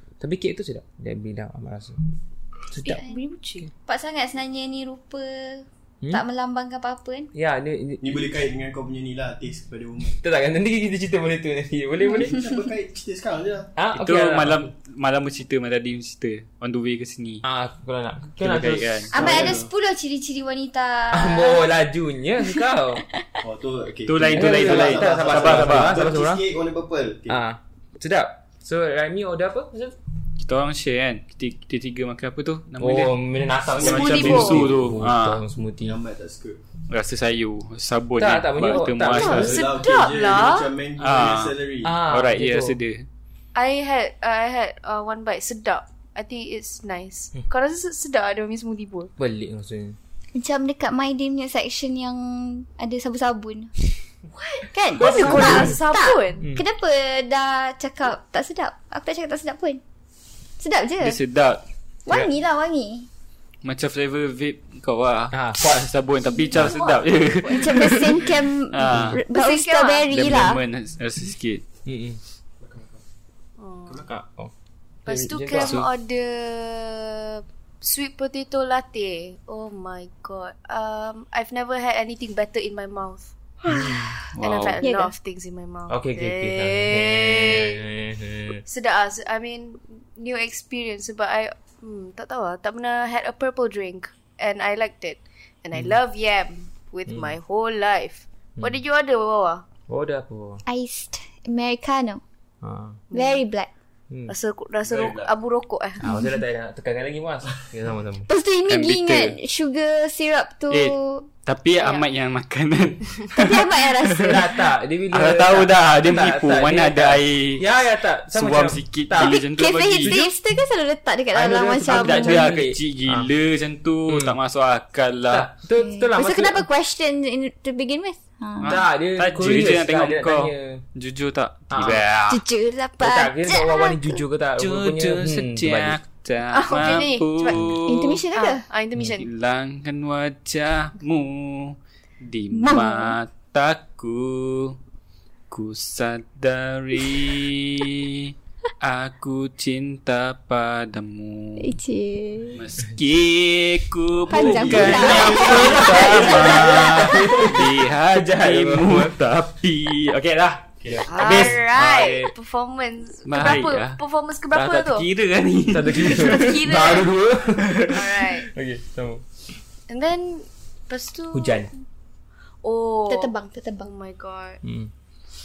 Tapi kek tu sedap. Dia bila Amal rasa. Sedap. Bunyi kucing Nampak sangat sebenarnya ni rupa Hmm? Tak melambangkan apa-apa kan. Ya, ni, ni. Ni boleh kait dengan kau punya ni lah Taste kepada woman Tak takkan nanti kita cerita benda tu nanti. Boleh boleh. Kenapa kait cerita sekarang je lah Ah, Itu lah. malam malam bercerita Malam tadi bercerita On the way ke sini kan. Ah, kau nak. Kau Kena nak terus. kaitkan. Ahmad ada 10 ciri-ciri wanita. Ah. Ah. Ambo Ah, lajunya kau. Oh tu okay Tu lain, tu lain, tu lain. Sabar Sabar, sabar sabar sabar, sabar Sabar seorang. sabar warna purple Okay. Ah, sedap. So Raimi order apa? Kita orang share kan Kita, kita tiga makan apa tu Nama dia Oh, minum asam Yang macam Smoothie bingsu bowl. tu Oh, ha, tahu smoothie. Yang Ahmad tak suka Rasa sayur Sabun Tak, eh, tak punya, buat kita tak muas punya. lah. sedap okay je. Dia lah. Macam mango Ah. dengan celery Ah, Alright macam ya tu. rasa dia I had I had uh, one bite sedap. I think it's nice. Hmm. Kau rasa se- sedap ada punya smoothie bowl? Pelik maksudnya. Macam dekat My Day punya section yang ada sabun-sabun. kan? Mana kau nak rasa sabun? Hmm. Kenapa dah cakap tak sedap? Aku tak cakap tak sedap pun. Sedap je. Dia sedap Wangi lah wangi. Macam flavour vape kau lah Ah. Kuat sabun Tapi macam sedap je Macam mesin cam Ah. Besincam bau lah. strawberry Lemon, lah. lemon rasa sikit Hmm. Oh. Kak. Oh. Lepas tu Dia- dia Clem tak- order sweet potato latte. Oh my god. Um, I've never had anything better in my mouth. And I've Wow had a Ya lot of ke? things in my mouth. Okay, okay, okay. Hey. Hey. Eh. Sedap lah. Se- I mean, new experience sebab I hmm, tak tahu lah. Tak pernah had a purple drink. And I liked it. And I love yam with my whole life. What did you order, Wawa? Order apa? Iced Americano. Ah. Very Hmm. black. Rasa rasa ro- abu rokok eh. Ah, maksudnya tak nak tekankan lagi mas. Ya sama-sama. Lepas tu Imi And pergi bitter. ingat sugar syrup tu. Eh. Tapi Ahmad yang makan Tapi Ahmad yang rasa. Tak tak Dia bila Aku tahu dah, dia menipu. Mana dia ada tak. air Ya ya tak Suam sikit Tak Gila macam tu Cafe bagi hipster, hipster kan selalu letak dekat Ah, dalam dia- dia macam. tak Tak Macam dia ni. kecil Ah. gila macam tu Hmm. Tak masuk akal Tak lah Tu tu lah Lepas tu maksud- Ah. kenapa question in, to begin with? Ha. Tak dia Tak je curious je nak lah, tengok dia kau tanya. Jujur tak? Ah. Tidak Jujur lah Tak, Tak kira Pak. nak wawan ni jujur ke tak Rupanya, Jujur hmm, terbalik. sejak Ah, tak okey ni, cepat. mampu Intermission ada? Ah, ah, Hmm. intermission. Hilangkan wajahmu Di Mam. mataku Ku sadari Aku cinta padamu Ece. Meski ku Panjang bukan yang pertama Di hatimu tapi Okay lah Habis. Alright. Performance. Baik Keberapa? lah. Performance Dah keberapa tak tu? terkira kan ni Tak ada kira Terkira. Baru dua Alright. Okay sama And then lepas tu Hujan Oh. Tertebang, Oh tertebang. my god. Hmm.